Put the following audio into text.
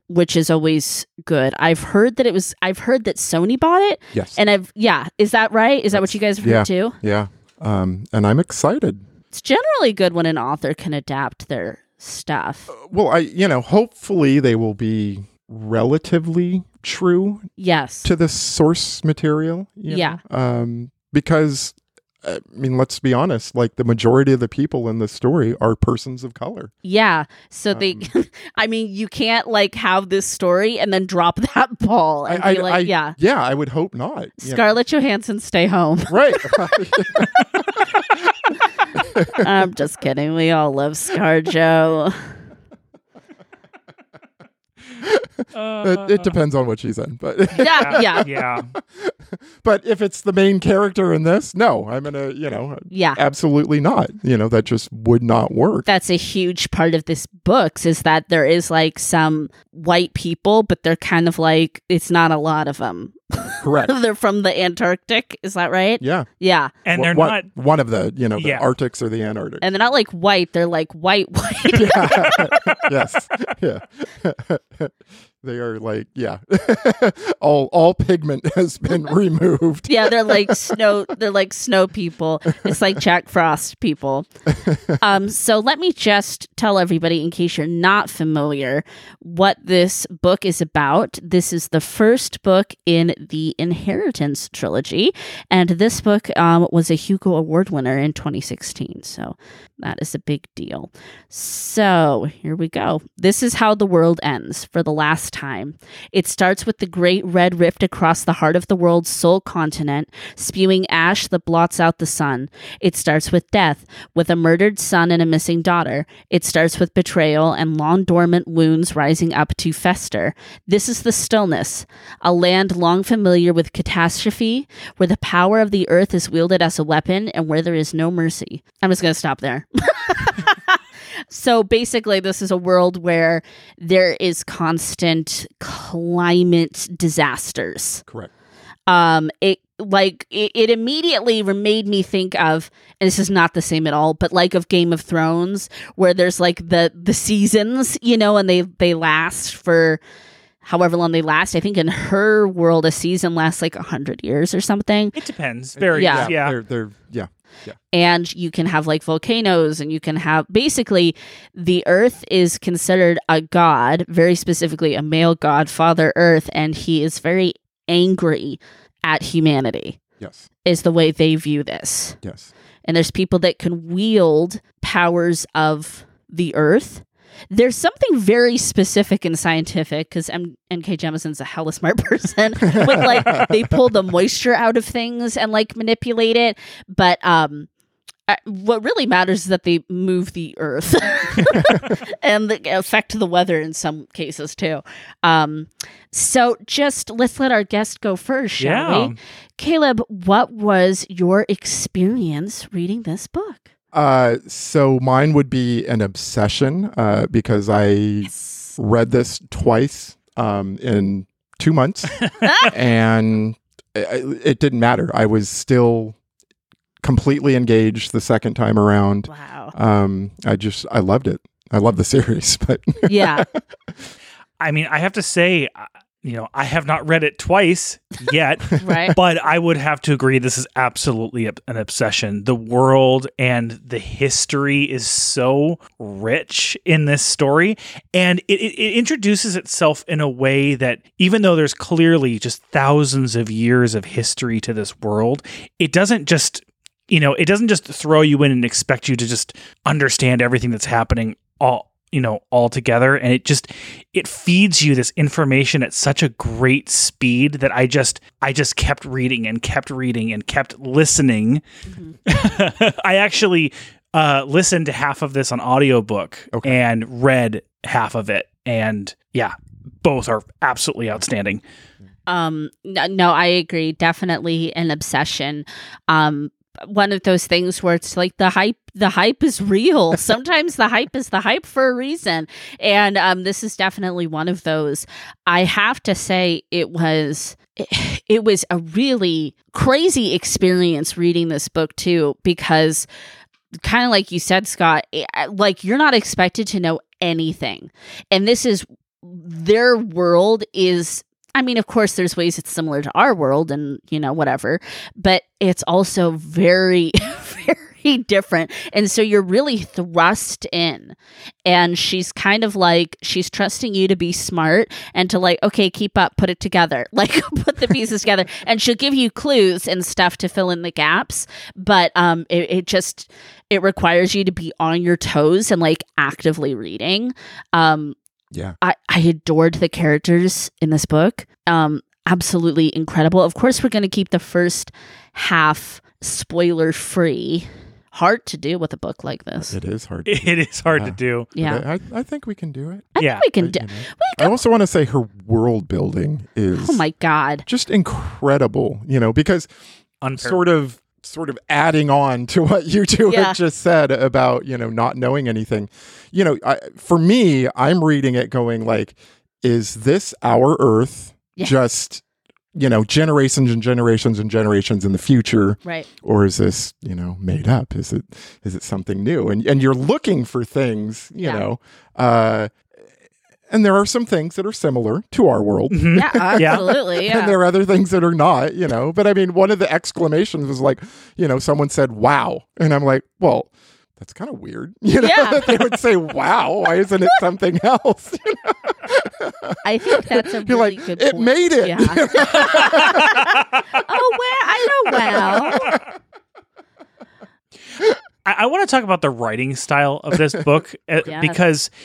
which is always good. I've heard that it was, I've heard that Sony bought it. Yes. And I've, yeah, is that right? Is that what you guys have yeah. heard too? yeah. Um, and I'm excited. It's generally good when an author can adapt their stuff. Well, I you know, hopefully they will be relatively true Yes. to the source material. you know? Yeah. Um, because I mean, let's be honest. Like the majority of the people in this story are persons of color. yeah. So they, Um, I mean, you can't like have this story and then drop that ball and be like, yeah, yeah. I would hope not. you know. Scarlett Johansson, stay home. Right. I'm just kidding. We all love ScarJo. Uh, Uh, it, it depends on what she's in, but Yeah, yeah, Yeah. but if it's the main character in this, no, I'm gonna, you know, yeah. absolutely not. You know, that just would not work. That's a huge part of this books is that there is like some white people, but they're kind of like it's not a lot of them. Correct. they're from the Antarctic, is that right? Yeah. Yeah. And Wha- they're one, not one of the, you know, the Yeah. Arctics or the Antarctic. And they're not like white, they're like white white. yes. Yeah. they are like, yeah. all all pigment has been removed. yeah, they're like snow they're like snow people. It's like Jack Frost people. Um so let me just tell everybody in case you're not familiar what this book is about. This is the first book in the Inheritance trilogy and this book um, was a Hugo award winner in 2016. So that is a big deal. So here we go. This is how the world ends for the last time. It starts with the great red rift across the heart of the world's sole continent, spewing ash that blots out the sun. It starts with death, with a murdered son and a missing daughter. It starts with betrayal and long dormant wounds rising up to fester. This is the stillness, a land long familiar with catastrophe, where the power of the earth is wielded as a weapon and where there is no mercy. I'm just going to stop there. So basically, this is a world where there is constant climate disasters. Correct. Um, it like it, it immediately re- made me think of and this is not the same at all, but like of Game of Thrones, where there's like the the seasons, you know, and they they last for however long they last. I think in her world, a season lasts like 100 years or something. It depends. Very Yeah. yeah. They're, they're, yeah. And you can have like volcanoes, and you can have basically the earth is considered a god, very specifically a male god, Father Earth, and he is very angry at humanity, Yes. is the way they view this. Yes. and there's people that can wield powers of the earth. There's something very specific and scientific because M- N.K. Jemison's a hella smart person. with like they pull the moisture out of things and like manipulate it, but um, uh, what really matters is that they move the earth and they affect the weather in some cases too. Um, so just let's let our guest go first, shall Yeah. we? Caleb, what was your experience reading this book? Uh, so mine would be an obsession uh, because I read this twice um, in two months, and I- I- it didn't matter. I was still completely engaged the second time around. Wow. Um, I just I loved it. I love the series, but Yeah. I mean, I have to say, uh, you know, I have not read it twice yet, Right. but I would have to agree this is absolutely ob- an obsession. The world and the history is so rich in this story, and it, it, it introduces itself in a way that, even though there's clearly just thousands of years of history to this world, it doesn't just you know it doesn't just throw you in and expect you to just understand everything that's happening all you know all together and it just it feeds you this information at such a great speed that i just i just kept reading and kept reading and kept listening Mm-hmm. i actually uh listened to half of this on audiobook Okay. and read half of it and yeah both are absolutely outstanding Um no, no, I agree. Definitely an obsession. Um one of those things where it's like the hype the hype is real. Sometimes the hype is the hype for a reason. And um this is definitely one of those. I have to say it was it, it was a really crazy experience reading this book too because kind of like you said, Scott, eh, like you're not expected to know anything. And this is their world is I mean, of course there's ways it's similar to our world and, you know, whatever, but it's also very very different. And so you're really thrust in. And she's kind of like she's trusting you to be smart and to like, okay, keep up, put it together. Like put the pieces together. And she'll give you clues and stuff to fill in the gaps. But um it, it just it requires you to be on your toes and like actively reading. Um, yeah, I, I adored the characters in this book. Um, absolutely incredible. Of course, we're going to keep the first half spoiler free. Hard to do with a book like this. it is hard. it is hard to Yeah. do Yeah, I, I think we can do it. yeah we can do. You know? I also want to say her world building is Oh my god! just incredible. You know because unfair. sort of sort of adding on to what you two Yeah. have just said about you know not knowing anything you know I, for me i'm reading it going like is this our earth Yeah. just you know generations and generations and generations in the future Right? or is this you know made up is it is it something new and and you're looking for things you Yeah. know uh and there are some things that are similar to our world Mhm. Yeah, Yeah. absolutely. Yeah. and there are other things that are not, you know. But I mean, one of the exclamations was like, you know, someone said, wow. And I'm like, well, that's kind of weird. You know, Yeah. that they would say, wow, why isn't it something else? I think that's a You're really like, good. it point. made it. Yeah. oh well, I know well. I, I want to talk about the writing style of this book uh, Yes. because